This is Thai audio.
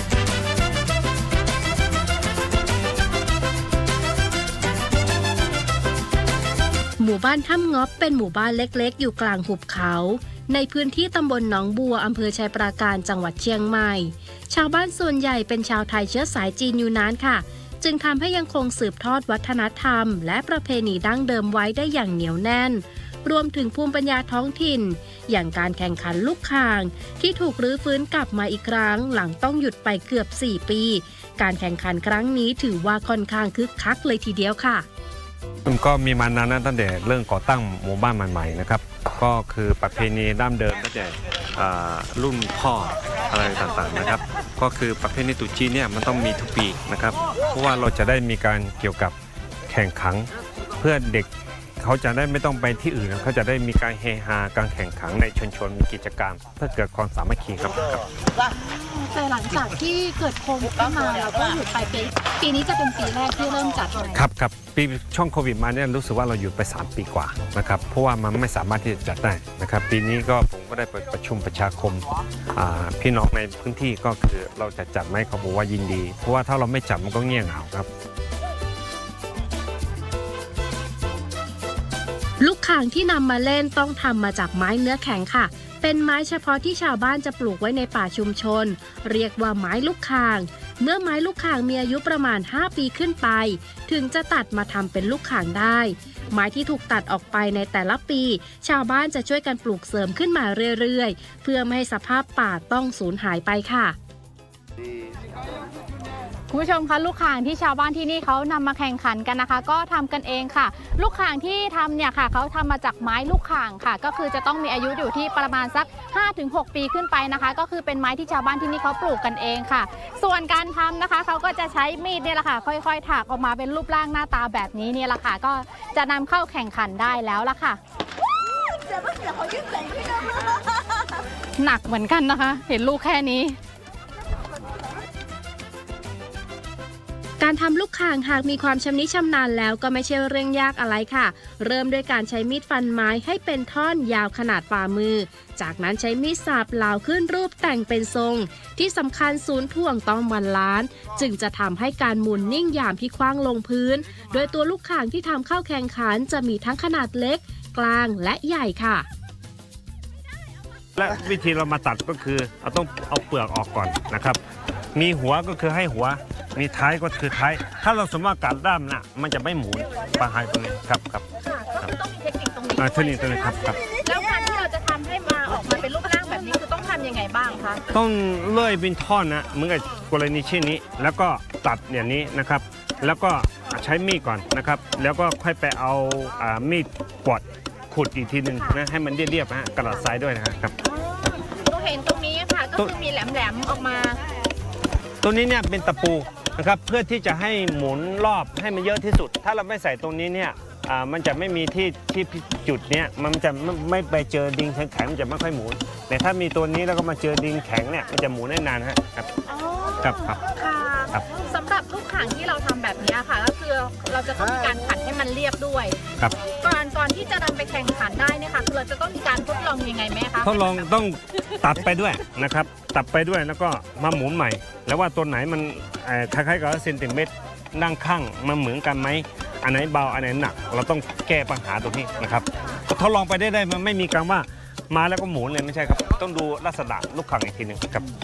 หมู่บ้านถ้ำงอบเป็นหมู่บ้านเล็กๆ อยู่กลางหุบเขา ในพื้นที่ตำบลหนองบัวอำเภอชัยปราการจังหวัดเชียงใหม่ ชาวบ้านส่วนใหญ่เป็นชาวไทยเชื้อสายจีนอยู่นานค่ะ จึงทำให้ยังคงสืบทอดวัฒนธรรม และประเพณีดั้งเดิมไว้ได้อย่างเหนียวแน่น รวมถึงภูมิปัญญาท้องถิ่น อย่างการแข่งขันลูกคาง ที่ถูกรื้อฟื้นกลับมาอีกครั้ง หลังต้องหยุดไปเกือบ 4 ปี การแข่งขันครั้งนี้ถือว่าค่อนข้างคึกคักเลยทีเดียวค่ะ ก็มีมานานตั้งแต่เรื่องก่อตั้งหมู่บ้านใหม่ๆนะครับ ก็คือประเพณีดั้มเดิมตั้งแต่รุ่นพ่ออะไรต่างๆนะครับ ก็คือประเพณีตุจีเนี่ยมันต้องมีทุกปีนะครับ เพราะว่าเราจะได้มีการเกี่ยวกับแข่งขันเพื่อเด็ก เขาจะได้ไม่ต้องไปที่อื่น เขาจะได้มีการเฮฮาการแข่งขันในชุมชนมีกิจกรรมเพื่อเกิดความสามัคคีครับครับแต่หลังจากที่เกิดโควิดขึ้นมาเราก็หยุดไปปีปีนี้จะเป็นปีแรกที่เริ่มจัดใหม่ครับครับปีช่วงโควิดมาเนี่ยรู้สึกว่าเราหยุดไป 3 ปีกว่านะครับเพราะว่ามันไม่สามารถที่จะจัดได้นะครับปีนี้ก็ผมก็ได้ไปประชุมประชาคมอ่าพี่น้องในพื้นที่ก็คือเราจะจัดไหมเขาบอกว่ายินดี เพราะว่าถ้าเราไม่จัดมันก็เงี่ยเหงาครับ ข่างที่นำมาเล่นต้องทำมาจากไม้เนื้อแข็งค่ะ เป็นไม้เฉพาะที่ชาวบ้านจะปลูกไว้ในป่าชุมชน เรียกว่าไม้ลูกข่าง เมื่อไม้ลูกข่างมีอายุประมาณ 5 ปีขึ้นไป ถึงจะตัดมาทำเป็นลูกข่างได้ ไม้ที่ถูกตัดออกไปในแต่ละปี ชาวบ้านจะช่วยกันปลูกเสริมขึ้นมาเรื่อยๆ เพื่อไม่ให้สภาพป่าต้องสูญหายไปค่ะ คุณผู้ชมคะลูกข่างที่ชาวบ้านที่นี่เขานำมาแข่งขันกันนะคะ ก็ทำกันเองค่ะ ลูกข่างที่ทำเนี่ยค่ะเขาทำมาจากไม้ลูกข่างค่ะ ก็คือจะต้องมีอายุอยู่ที่ประมาณสัก 5-6 ปีขึ้นไปนะคะ ก็คือเป็นไม้ที่ชาวบ้านที่นี่เขาปลูกกันเองค่ะ ส่วนการทำนะคะเขาก็จะใช้มีดเนี่ยแหละค่ะ ค่อยๆ ถากออกมาเป็นรูปร่างหน้าตาแบบนี้เนี่ยแหละค่ะ ก็จะนำเข้าแข่งขันได้แล้วล่ะค่ะหนักเหมือนกันนะคะ เห็นลูกแค่นี้ การทำลูกข่างหากมีความชำนิชำนาญแล้วก็ไม่ใช่เรื่องยากอะไรค่ะ เริ่มด้วยการใช้มีดฟันไม้ให้เป็นท่อนยาวขนาดฝ่ามือ จากนั้นใช้มีดสาบเหลาขึ้นรูปแต่งเป็นทรง ที่สำคัญศูนย์ถ่วงต้องมันล้าน จึงจะทำให้การหมุนนิ่งยามที่คว้างลงพื้น โดยตัวลูกข่างที่ทำเข้าแข่งขันจะมีทั้งขนาดเล็ก กลางและใหญ่ค่ะ และวิธีเรามาตัดก็คือเราต้องเอาเปลือกออกก่อนนะครับ มีหัวก็คือให้หัว มีท้ายก็คือท้าย ถ้าเราสมมติว่ากัดด้ามน่ะ มันจะไม่หมุนปลาหายตรงนี้ครับครับก็คือต้องมีเทคนิคตรงนี้อ่าเท่านี้ตัวนี้ครับครับ แล้วการที่เราจะทำให้มาออกมาเป็นรูปร่างแบบนี้คือต้องทำยังไงบ้างคะต้องเลื่อยเป็นท่อนนะเหมือนกับกรณีเช่นนี้ แล้วก็ตัดอย่างนี้นะครับ แล้วก็ใช้มีดก่อนนะครับ แล้วก็ค่อยไปเอาอ่ามีดกวาดขุดอีกทีหนึ่งนะให้มันเรียบๆนะฮะกระดาษทรายด้วยนะครับ หนูเห็นตรงนี้ค่ะ ก็คือมีแหลมๆออกมา ตัวนี้เนี่ยเป็นตะปูนะครับเพื่อที่จะให้หมุนรอบให้มันเยอะที่สุด ถ้าเราไม่ใส่ตรงนี้เนี่ยอ่ามันจะไม่มีที่ที่จุดเนี้ยมันจะไม่ไม่ไปเจอดินแข็งๆมันจะไม่ค่อยหมุน แต่ถ้ามีตัวนี้แล้วก็มาเจอดินแข็งเนี่ยมันจะหมุนได้นานฮะครับ อ๋อครับครับค่ะครับสำหรับลูกข่างที่เราทำแบบนี้ค่ะ ก็คือเราจะต้องมีการขัดให้มันเรียบด้วย ครับก่อน ก่อนที่จะนำไปแข่งขันได้เนี่ยค่ะคือเราจะต้องมีการทดลองยังไงไหมคะทดลองต้องตัดไปด้วยนะครับ ตัดไปด้วยแล้วก็มาหมุนใหม่ แล้วว่าตัวไหนมันเอ่อคล้ายๆกับเซนติเมตรนั่งข้างมันเหมือนกันไหมอันไหนเบาอันไหนหนัก เราต้องแก้ปัญหาตรงนี้นะครับก็ทดลองไปได้ได้มันไม่มีการว่ามาแล้วก็หมุนเลยไม่ใช่ครับ ต้องดูลักษณะลูกขังอีกทีหนึงครับ